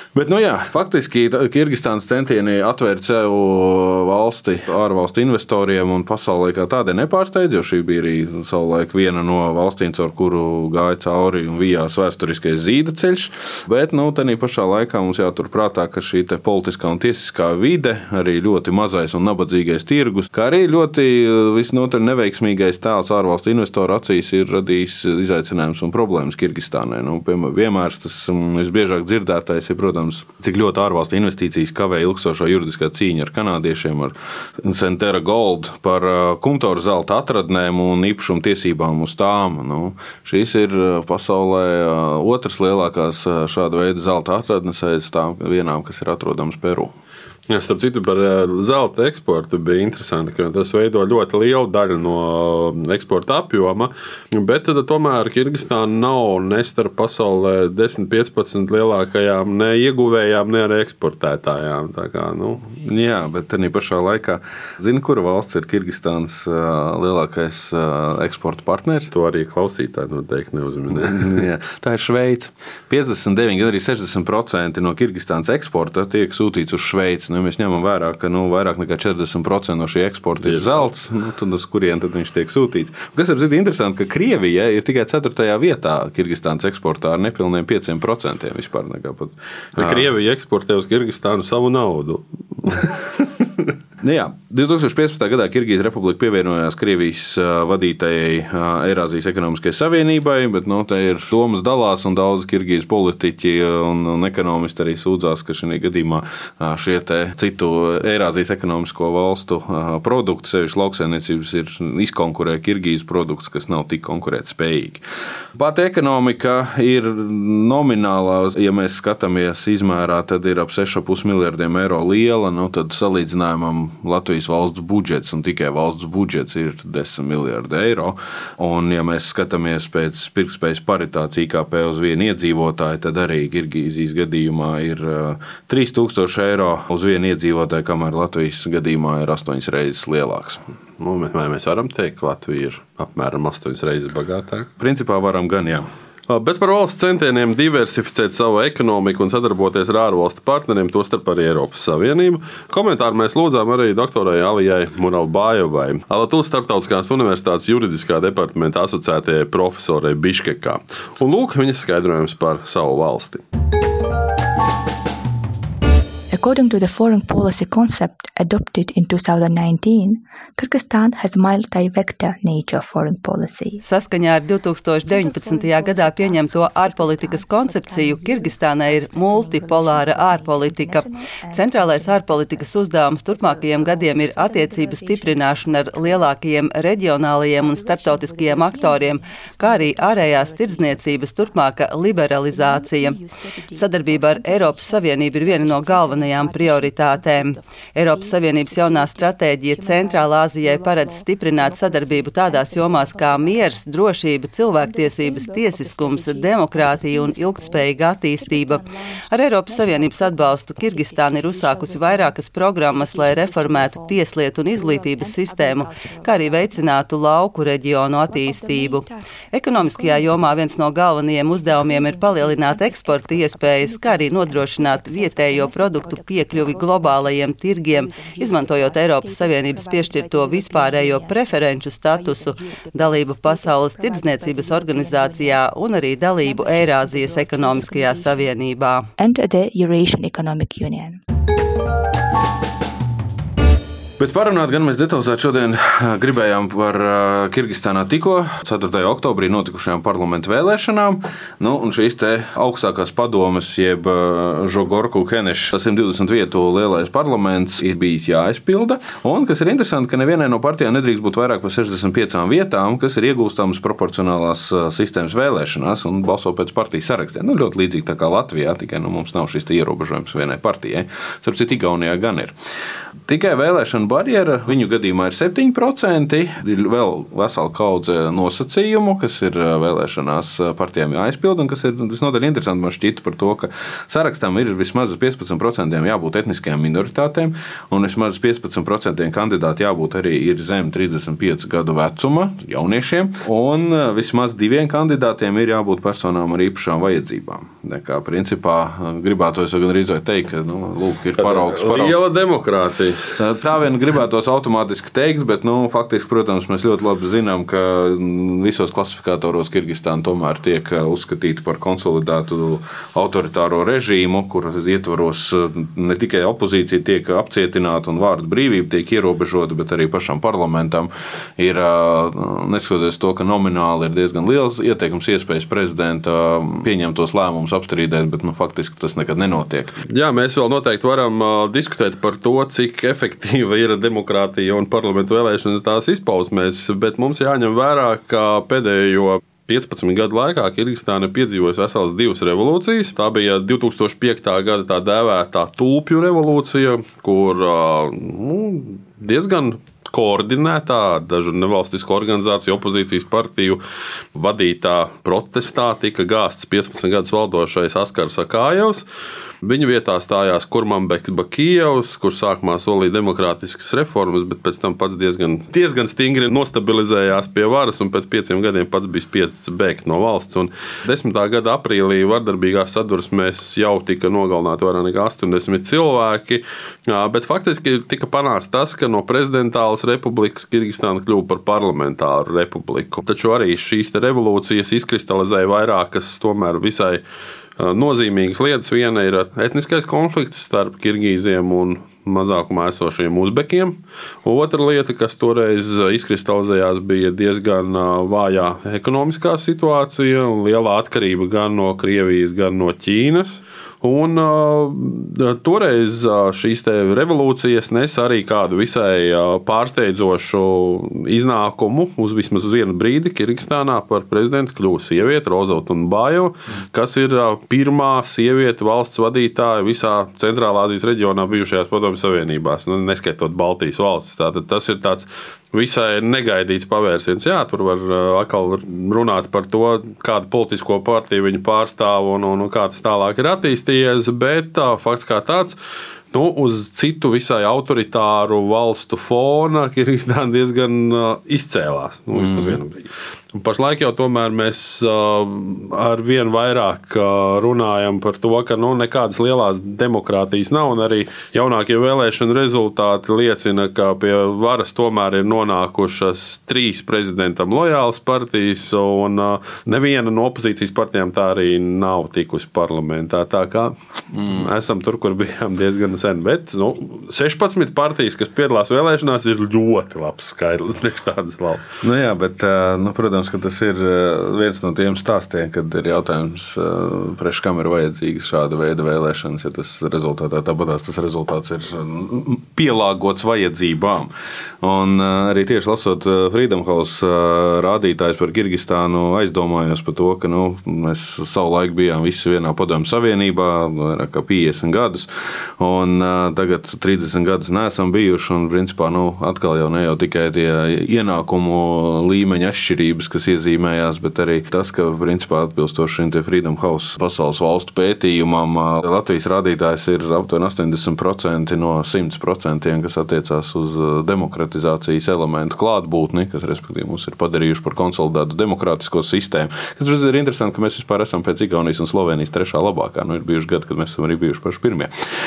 Bet, nu jā, faktiski Kirgistānas centieni atvērt sev sev valsti, ārvalstu investoriem un pasaulē kā tādai nepārsteidz, jo šī bija arī savulaik viena no valstīm, caur kuru gāja cauri un vijās vēsturiskais zīda ceļš. Bet, nu, tādā pašā laikā mums jāturprātā, ka šī politiskā un tiesiskā vide, arī ļoti mazais un nabadzīgais tirgus, kā arī ļoti visnotaļ neveiksmīgais tēls ārvalstu investoru acīs ir radījis izaicinājumus un problēmas Kirgistānai. Nu, piemērs tas mm, visbiežāk dzirdētais ir, protams, cik ļoti ārvalstu investīcijas kavē ilgstošo juridiskā cīņa cīņa ar kanādiešiem, ar Centera Gold par kumtoru zelta atradnēm un īpašumu tiesībām uz tām. Nu, šīs ir pasaulē otras lielākās šāda veida zelta atradnes aiz tām vienām, kas ir atrodamas Peru. Ja, starp citu, par eh, zelta eksportu bija interesanti, ka tas veido ļoti lielu daļu no eh, eksporta apjoma. Bet tad, tomēr Kirgistāna nav ne starp pasaulē 10-15 lielākajām ne ieguvējām, ne arī eksportētājām. Kā, nu. Jā, bet tā pašā laikā zina, kura valsts ir Kirgistānas uh, lielākais uh, eksporta partneris. To arī klausītāji noteikti neuzminēja. tā ir Šveice. 59, gan arī 60% no Kirgistānas eksporta tiek sūtīts uz Šveici. Nu, ja mēs ņemam vērā, ka nu, vairāk nekā 40% no šī eksporta ir zelts, nu, tad uz kurien tad viņš tiek sūtīts? Kas ir interesanti, ka Krievija ir tikai 4. vietā Kirgistānas eksportā ar nepilniem 5% vispār. Pat, Krievija eksportē uz Kirgistānu savu naudu. Nu jā, 2015. gadā Kirgīzijas republika pievienojās Krievijas vadītajai Eirāzijas ekonomiskajai savienībai, bet nu, te ir domas dalās, un daudz Kirgīzijas politiķi un, un ekonomisti arī sūdzās, ka šajā gadījumā šie citu Eirāzijas ekonomisko valstu produkti, sevišķi lauksaimniecības, ir izkonkurē Kirgīzijas produktus, kas nav tik konkurētspējīgi. Pati ekonomika ir nominālā, ja mēs skatāmies izmērā, tad ir ap 6,5 miljardiem eiro liela. Nu, tad salīdzinājumam Latvijas valsts budžets un tikai valsts budžets ir 10 miljardi eiro. Un, ja mēs skatāmies pēc pirktspējas paritātes IKP uz vienu iedzīvotāju, tad arī Kirgīzijas gadījumā ir 3000 uh, eiro uz vienu iedzīvotāju, kamēr Latvijas gadījumā ir 8 reizes lielāks. Nu, vai mēs varam teikt, ka Latvija ir apmēram 8 reizes bagātāka? Principā varam gan, jā. Bet par valsts centieniem diversificēt savu ekonomiku un sadarboties ar ārvalstu partneriem, tostarp arī Eiropas Savienību, komentāru mēs lūdzām arī doktorai Alijai Muralbājovai, Alatūras Starptautiskās Universitātes juridiskā departamenta asociētajai profesorai Biškekā. Un lūk, viņas skaidrojums par savu valsti. According to the foreign policy concept adopted in 2019, Kyrgyzstan has multi-vector nature foreign policy. Saskaņā ar 2019. gadā pieņemto ārpolitikas koncepciju, Kirgistānai ir multipolāra ārpolitika. Centrālais ārpolitikas uzdevums turpmākajiem gadiem ir attiecību stiprināšana ar lielākajiem reģionālajiem un starptautiskajiem aktoriem, kā arī ārējās tirdzniecības turpmāka liberalizācija. Sadarbība ar Eiropas Savienību ir viena no galvenajām galvenajām prioritātēm. Eiropas Savienības jaunā stratēģija Centrālā Azijai paredz stiprināt sadarbību tādās jomās kā miers, drošība, cilvēktiesības, tiesiskums, demokrātija un ilgtspējīga attīstība. Ar Eiropas Savienības atbalstu Kirgistāna ir uzsākusi vairākas programmas, lai reformētu tieslietu un izglītības sistēmu, kā arī veicinātu lauku reģionu attīstību. Ekonomiskajā jomā viens no galvenajiem uzdevumiem ir palielināt eksporta iespējas, kā arī nodrošināt vietējo produktu piekļuvi globālajiem tirgiem, izmantojot Eiropas Savienības piešķirto vispārējo preferenču statusu, dalību Pasaules tirdzniecības organizācijā un arī dalību Eirāzijas ekonomiskajā savienībā. Enter the Eurasian Economic Union. Bet parunāt gan mēs detalizēti šodien gribējām par Kirgistānā tikko 4. oktobrī notikušajām parlamentu vēlēšanām. Nu, un šīs augstākās padomes, jeb Žogorku Keneša 120 vietu lielais parlaments ir bijis jāizpilda. Un kas ir interesanti, ka nevienai no partijām nedrīkst būt vairāk par 65 vietām, kas ir iegūstamas proporcionālās sistēmas vēlēšanās un balso pēc partijas sarakstiem. Nu, ļoti līdzīgi kā Latvijā, tikai nu, mums nav šis ierobežojums vienai partijai. Starp citu, Igaunijā gan ir. Tikai vēlēšana barjera viņu gadījumā ir 7%. Ir vēl vesela kaudze nosacījumu, kas ir vēlēšanās partijām jāizpild, un kas ir visnotaļ interesanti man šķiet par to, ka sarakstam ir vismaz 15% jābūt etniskajām minoritātēm, un vismaz 15% kandidāti jābūt arī zem 35 gadu vecuma jauniešiem, un vismaz diviem kandidātiem ir jābūt personām ar īpašām vajadzībām. Kā principā gribētu es gan rīzot teikt, ka nu, lūk, ir paraugs. paraugs. Liela demokrātija. Tā vien gan gribētos automātiski teikt, bet nu, faktiski, protams, mēs ļoti labi zinām, ka visos klasifikatoros Kirgistāna tomēr tiek uzskatīta par konsolidētu autoritāro režīmu, kur ietvaros ne tikai opozīcija tiek apcietināta un vārdu brīvība tiek ierobežota, bet arī pašam parlamentam ir, neskatoties to, ka nomināli ir diezgan liels ieteikums iespējas prezidenta pieņemtos lēmumus apstrīdēt, bet nu, faktiski tas nekad nenotiek. Jā, mēs vēl noteikti varam uh, diskutēt par to, cik efektīva ir demokrātija un parlamentu vēlēšanas tās izpausmēs, bet mums jāņem vērā, ka pēdējo 15 gadu laikā Kirgistāna piedzīvoja veselas divas revolūcijas. Tā bija 2005. gada tā dēvētā tulpju revolūcija, kur nu, diezgan koordinētā, dažu nevalstisku organizāciju, opozīcijas partiju vadītā protestā tika gāzts 15 gadus valdošais Askars Akājevs. Viņa vietā stājās Kurmambeks Bakijevs, kurš sākumā solīja demokrātiskas reformas, bet pēc tam pats diezgan, diezgan stingri nostabilizējās pie varas un pēc pieciem gadiem pats bija spiests bēgt no valsts. Un 10. gada aprīlī vardarbīgās sadursmēs jau tika nogalināti vairāk nekā 80 cilvēki, bet faktiski tika panākts tas, ka no prezidentālas republikas Kirgistāna kļuva par parlamentāru republiku. Taču arī šīs revolūcijas izkristalizēja vairākas tomēr visai nozīmīgas lietas. Viena ir etniskais konflikts starp Kirgīziem un mazākumā esošiem uzbekiem. Otra lieta, kas toreiz izkristalizējās, bija diezgan vājā ekonomiskā situācija un liela atkarība gan no Krievijas, gan no Ķīnas. Un uh, toreiz uh, šīs revolūcijas nes arī kādu visai uh, pārsteidzošu iznākumu. Uz vismaz uz vienu brīdi Kirgistānā par prezidentu kļuva sieviete Rozauta Bājo, kas ir uh, pirmā sieviete valsts vadītāja visā Centrālā Azijas reģionā bijušajās Padomju Savienībās, nu, neskaitot Baltijas valstis. Tātad tas ir tāds visai negaidīts pavērsiens. Jā, tur var uh, atkal runāt par to, kādu politisko partiju viņi pārstāv un, un, un kā tas tālāk ir attīstījies, bet fakts kā tāds. Nu, uz citu visai autoritāru valstu fona Kirgistāna diezgan uh, izcēlās. Nu, mm. Pašlaik jau tomēr mēs ar vien vairāk runājam par to, ka nu, nekādas lielas demokrātijas nav, un arī jaunākie vēlēšanu rezultāti liecina, ka pie varas tomēr ir nonākušas trīs prezidentam lojālas partijas, un neviena no opozīcijas partijām tā arī nav tikusi parlamentā. Tā kā mm. esam tur, kur bijām diezgan sen, bet nu, 16 partijas, kas piedalās vēlēšanās, ir ļoti labs skaidrs priekš tādas valsts. Nu jā, bet, nu, protams, Protams, ka tas ir eh, viens no tiem stāstiem, kad ir jautājums, eh, priekš kam ir vajadzīgas šāda veida vēlēšanas. Ja tas rezultātā tāpatās tas rezultāts ir mm, pielāgots vajadzībām. Un eh, arī tieši lasot Freedom House rādītājus par Kirgistānu, aizdomājos par to, ka nu, mēs savulaik bijām visi vienā padomju savienībā, vairāk kā 50 gadus, un tagad 30 gadus neesam bijuši. Un, principā, nu, atkal jau ne jau tikai tie ienākumu līmeņa atšķirības, kas iezīmējās, bet arī tas, ka principā atbilstoši šim Freedom House pasaules valstu pētījumam, Latvijas rādītājs ir aptuveni 80% no 100%, kas attiecās uz demokratizācijas elementu klātbūtni, kas respektīvi mums ir padarījuši par konsolidētu demokrātisko sistēmu. Kas ir interesanti, ka mēs vispār esam pēc Igaunijas un Slovenijas trešā labākā. Nu, ir bijuši gadi, kad mēs esam arī bijuši paši pirmie.